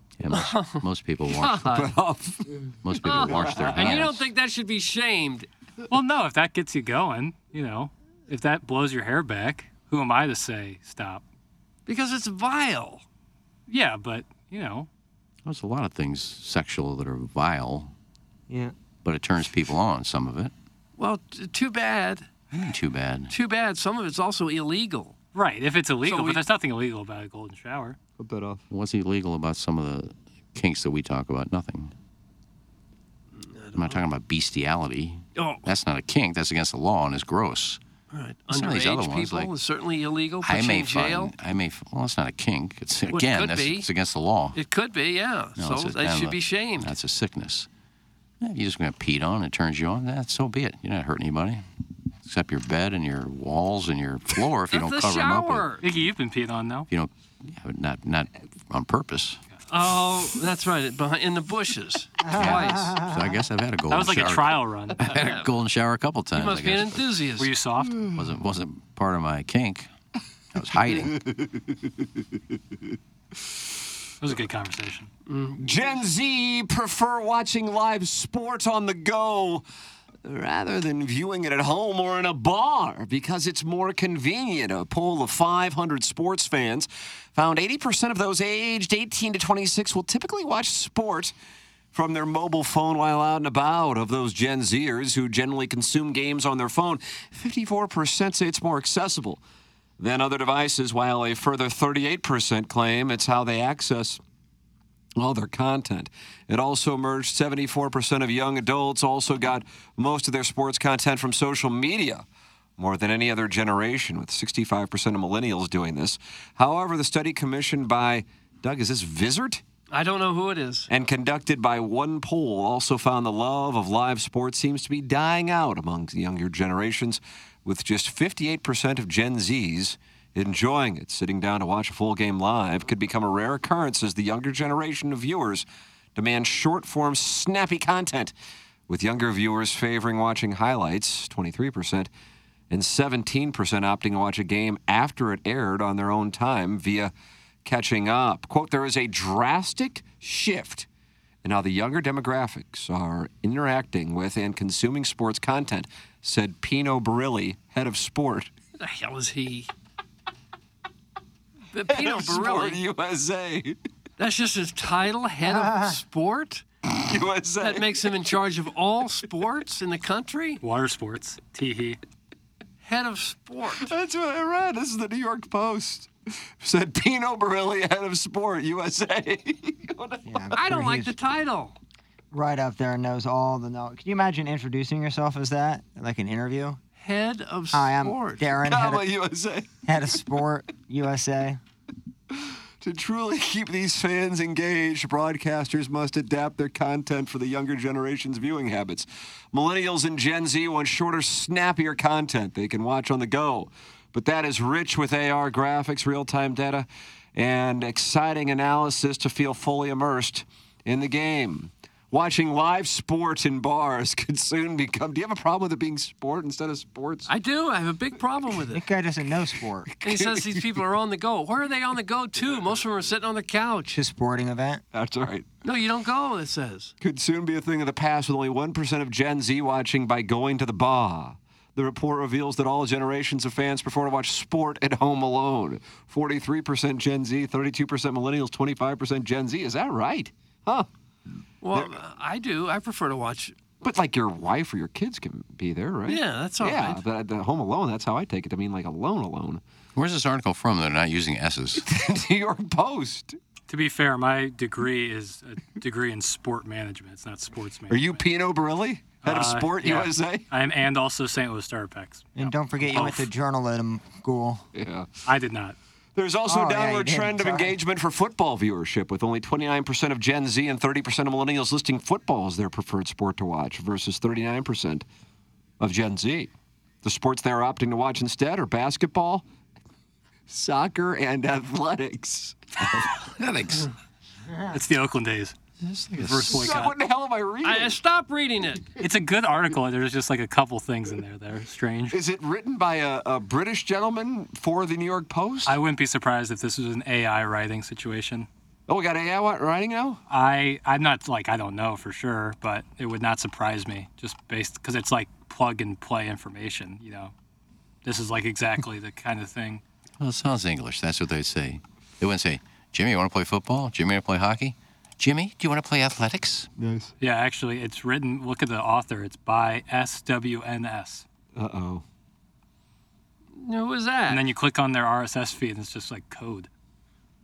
yeah, most, most people wash. God. Most people wash their And you hands. don't think that should be shamed? Well, no, if that gets you going, you know, if that blows your hair back, who am I to say stop? Because it's vile. Yeah, but you know, There's a lot of things sexual that are vile, Yeah. but it turns people on. Some of it. Well, t- too bad. Ain't Too bad. Too bad. Some of it's also illegal. right? If it's illegal, we- but there's nothing illegal about a golden shower. Put that off. What's illegal about some of the kinks that we talk about? Nothing. Mm, I'm not talking about bestiality. Oh, That's not a kink. That's against the law and it's gross. all right. Some of these other Underage ones, people like- is certainly illegal. Put I you may in jail. find. I may. f- Well, it's not a kink. It's Well, it again. could that's, be. It's against the law. It could be, yeah. No, it's so a- they no, should no. be shamed. That's a sickness. Yeah, You're just gonna peed on. It turns you on. That so be it. You're not hurting anybody, except your bed and your walls and your floor if you don't That's cover the them up. With, shower. Iggy, you've been peed on now. if you don't, yeah, but not not on purpose. Oh, that's right. it- Behind, in the bushes. Twice. So I guess I've had a golden. That was like shower. a trial run. I've had a golden shower a couple times. You must I be an guess. Hmm. enthusiast. Were you soft? but wasn't wasn't part of my kink. I was hiding. It was a good conversation. Gen Z prefer watching live sports on the go rather than viewing it at home or in a bar because it's more convenient. A poll of 500 sports fans found 80% of those aged 18 to 26 will typically watch sports from their mobile phone while out and about. Of those Gen Zers who generally consume games on their phone, 54% say it's more accessible than other devices, while a further 38% claim it's how they access all their content. It also emerged 74% of young adults also got most of their sports content from social media. More than any other generation, with 65% of millennials doing this. However, the study commissioned by Doug, is this Vizard? I don't know who it is. And conducted by one poll also found the love of live sports seems to be dying out among the younger generations, with just 58% of Gen Zs enjoying it. Sitting down to watch a full game live could become a rare occurrence as the younger generation of viewers demand short form, snappy content, with younger viewers favoring watching highlights, 23%. And 17% opting to watch a game after it aired on their own time via catching up. Quote, there is a drastic shift in how the younger demographics are interacting with and consuming sports content, said Pino Barilli, head of sport. Who the hell is he? But Pino Sport Barilli. USA. That's just his title, head of sport? USA. That makes him in charge of all sports in the country? Water sports. Tee hee. Head of sport. That's what I read. This is the New York Post. Said Pino Barilli, head of sport USA. I don't like the title. Right up there and knows all the know. Can you imagine introducing yourself as that, like an interview? Head of Hi, I'm sport. Darren, head Comma of, USA. head of Sport USA. To truly keep these fans engaged, broadcasters must adapt their content for the younger generation's viewing habits. Millennials and Gen Z want shorter, snappier content they can watch on the go, but that is rich with AR graphics, real time data, and exciting analysis to feel fully immersed. in the game. Watching live sports in bars could soon become. Do you have a problem with it being sport instead of sports? I do. I have a big problem with it. That guy doesn't know sport. And he says these people are on the go. Where are they on the go to? Most of them are sitting on the couch. Just sporting event. That's right. No, you don't go, it says. Could soon be a thing of the past with only 1% of Gen Z watching by going to the bar. The report reveals that all generations of fans prefer to watch sport at home alone. 43% Gen Z, 32% millennials, 25% Gen Z. Is that right? Huh. Well, I do. I prefer to watch. But like your wife or your kids can be there, right? Yeah, that's all yeah, right. the, the home alone, that's how I take it. I mean, like alone, alone. Where's this article from? They're not using S's. New York Post. To be fair, my degree is a degree in sport management. It's not sports Are management. you Pino Barilli, head of Uh, Sport yeah. USA? I'm and also St. Louis Star Pecs. And don't forget you went Oh. to journalism school. Yeah. I did not. There's also Oh, a yeah, you downward did. trend of Sorry. engagement for football viewership, with only 29% of Gen Z and 30% of millennials listing football as their preferred sport to watch versus 39% of Gen Z. The sports they're opting to watch instead are basketball, soccer, and athletics. Athletics. It's the Oakland days. Reverse So boycott. what the hell am Oh I reading? I, stop reading it. It's a good article. and There's just like a couple things in there that are strange. Is it written by a, a British gentleman for the New York Post? I wouldn't be surprised if this was an AI writing situation. oh, we got AI writing now? I I'm not like I don't know for sure, but it would not surprise me just based because it's like plug and play information. You know, this is like exactly the kind of thing. Well, it sounds English. That's what they'd say. They wouldn't say, Jimmy, you want to play football? Jimmy, you want to play hockey? Jimmy, do you want to play athletics? Yeah, actually, it's written. Look at the author. It's by SWNS, Uh oh. Who was that? and then you click on their RSS feed, and it's just like code.